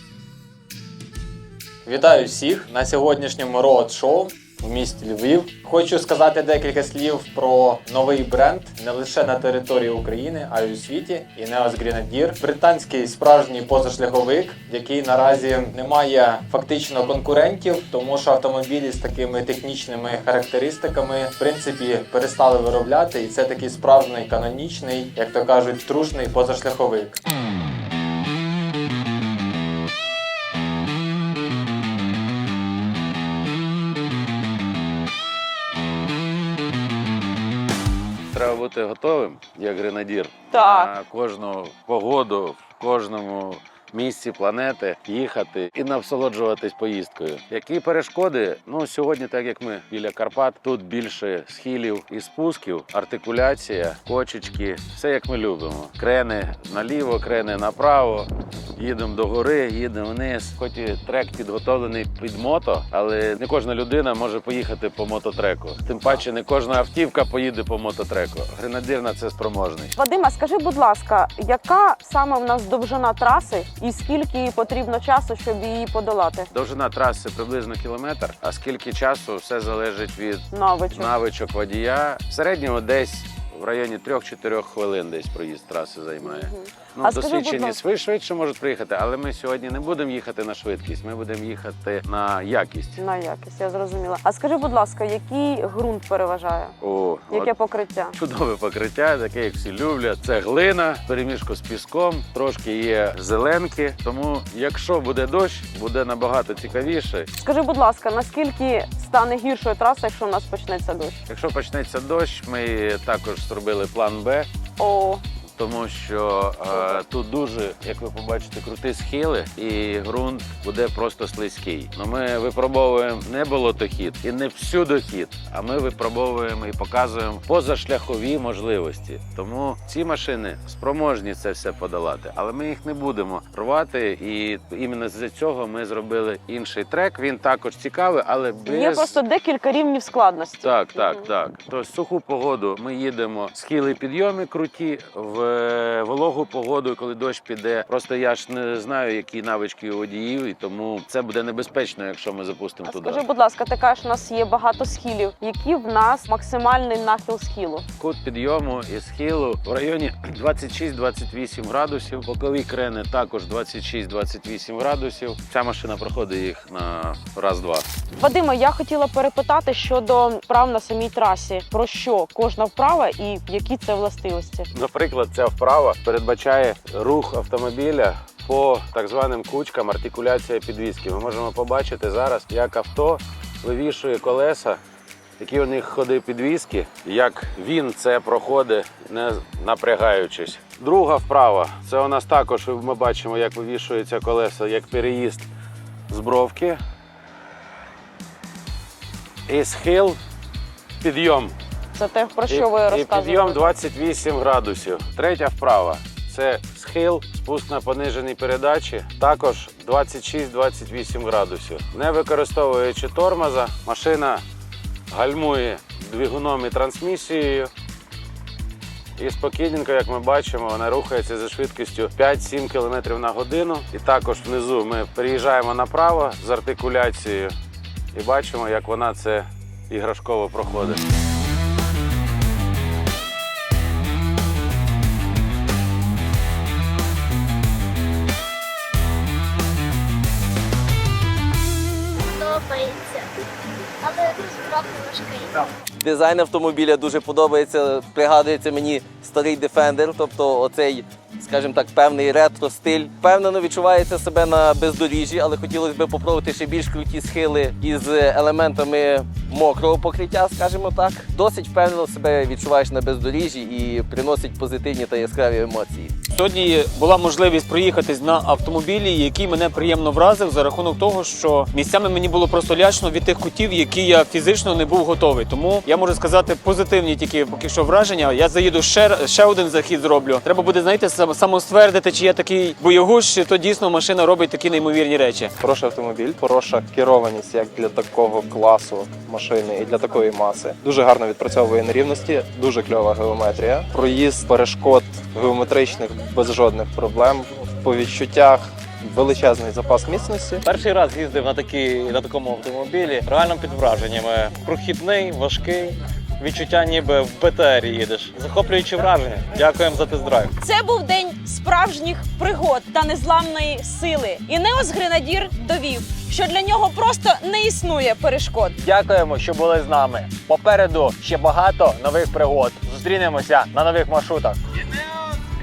Вітаю всіх на сьогоднішньому роуд-шоу в місті Львів. Хочу сказати декілька слів про новий бренд не лише на території України, а й у світі. Ineos Grenadier. британський справжній позашляховик, який наразі не має фактично конкурентів, тому що автомобілі з такими технічними характеристиками в принципі перестали виробляти, і це такий справжній канонічний, як то кажуть, трушний позашляховик. Бути готовим, як гренадір, Так. на кожну погоду, в кожному місці планети їхати і насолоджуватись поїздкою. Які перешкоди? Ну сьогодні, так як ми біля Карпат, тут більше схилів і спусків, артикуляція, кочечки, все як ми любимо. Крени наліво, крени направо. Їдемо до гори, їдемо вниз. Хоч і трек підготовлений під мото, але не кожна людина може поїхати по мототреку. Тим паче, не кожна автівка поїде по мототреку. Гренадір на це спроможний. Вадима, скажи, будь ласка, яка саме в нас довжина траси і скільки потрібно часу, щоб її подолати? Довжина траси приблизно кілометр. А скільки часу все залежить від Навичок. навичок водія. В середньому десь районі 3-4 хвилин десь проїзд траси займає. Ну, А досвідчені ласка- швид- швидше можуть приїхати, але ми сьогодні не будемо їхати на швидкість, ми будемо їхати на якість. На якість, я зрозуміла. А скажи, будь ласка, який ґрунт переважає? О, Яке от покриття? чудове покриття, таке, як всі люблять. Це глина, перемішку з піском, трошки є зеленки. Тому, якщо буде дощ, буде набагато цікавіше. Скажи, будь ласка, наскільки стане гіршою траса, якщо у нас почнеться дощ? Якщо почнеться дощ, ми також зробили план Б. О, Тому що е, тут дуже, як ви побачите, круті схили, і ґрунт буде просто слизький. Ну ми випробовуємо не болотохід і не всюдохід, а ми випробовуємо і показуємо позашляхові можливості. Тому ці машини спроможні це все подолати, але ми їх не будемо рвати. І іменно з цього ми зробили інший трек. Він також цікавий, але без є просто декілька рівнів складності. так, так, так. То суху погоду ми їдемо схили підйоми круті, в е, вологу погоду, коли дощ піде. Просто я ж не знаю, які навички у водіїв, і тому це буде небезпечно, якщо ми запустимо А туди. скажи, будь ласка, ти кажеш, у нас є багато схилів. Які в нас максимальний нахил схилу? Кут підйому і схилу в районі 26-28 градусів. Бокові крени також 26-28 градусів. Ця машина проходить їх на раз-два. Вадиме, я хотіла перепитати щодо вправ на самій трасі. Про що кожна вправа і які це властивості? Наприклад, ця вправа передбачає рух автомобіля по так званим кучкам артикуляція підвіски. Ми можемо побачити зараз, як авто вивішує колеса, які у них ходи підвіски, як він це проходить, не напрягаючись. Друга вправа це у нас також ми бачимо, як вивішуються колеса, як переїзд з бровки. І схил, підйом. Це те, про що ви І- розказували? підйом 28 градусів. Третя вправа це схил, спуск на пониженій передачі, також 26-28 градусів. Не використовуючи тормоза, машина гальмує двигуном і трансмісією. І спокійненько, як ми бачимо, вона рухається за швидкістю 5-7 км на годину. І також внизу ми переїжджаємо направо з артикуляцією і бачимо, як вона це іграшково проходить. Подобається, але трохи важкий. Дизайн автомобіля дуже подобається. Пригадується мені старий Defender, тобто оцей, скажімо так, певний ретро-стиль. Впевнено відчувається себе на бездоріжжі, але хотілося б попробувати ще більш круті схили із елементами мокрого покриття, скажімо так. Досить впевнено себе відчуваєш на бездоріжжі і приносить позитивні та яскраві емоції. Сьогодні була можливість проїхатись на автомобілі, який мене приємно вразив за рахунок того, що місцями мені було просто лячно від тих кутів, які я фізично не був готовий. Тому я можу сказати позитивні тільки поки що враження. Я заїду ще, ще один захід зроблю. Треба буде сам- самоствердити, чи я такий боягуз, чи то дійсно машина робить такі неймовірні речі. Хороший автомобіль, хороша керованість як для такого класу машини і для такої маси. Дуже гарно відпрацьовує нерівності, дуже кльова геометрія. Проїзд перешкод геометричних без жодних проблем. По відчуттях величезний запас міцності. Перший раз їздив на, такі, на такому автомобілі. Реально під враженнями. Прохідний, важкий. Відчуття ніби в БТРі їдеш. Захоплюючі враження. Дякуємо за тест-драйв. Це був день справжніх пригод та незламної сили. І Неос Гренадір довів, що для нього просто не існує перешкод. Дякуємо, що були з нами. Попереду ще багато нових пригод. Зустрінемося на нових маршрутах. Неос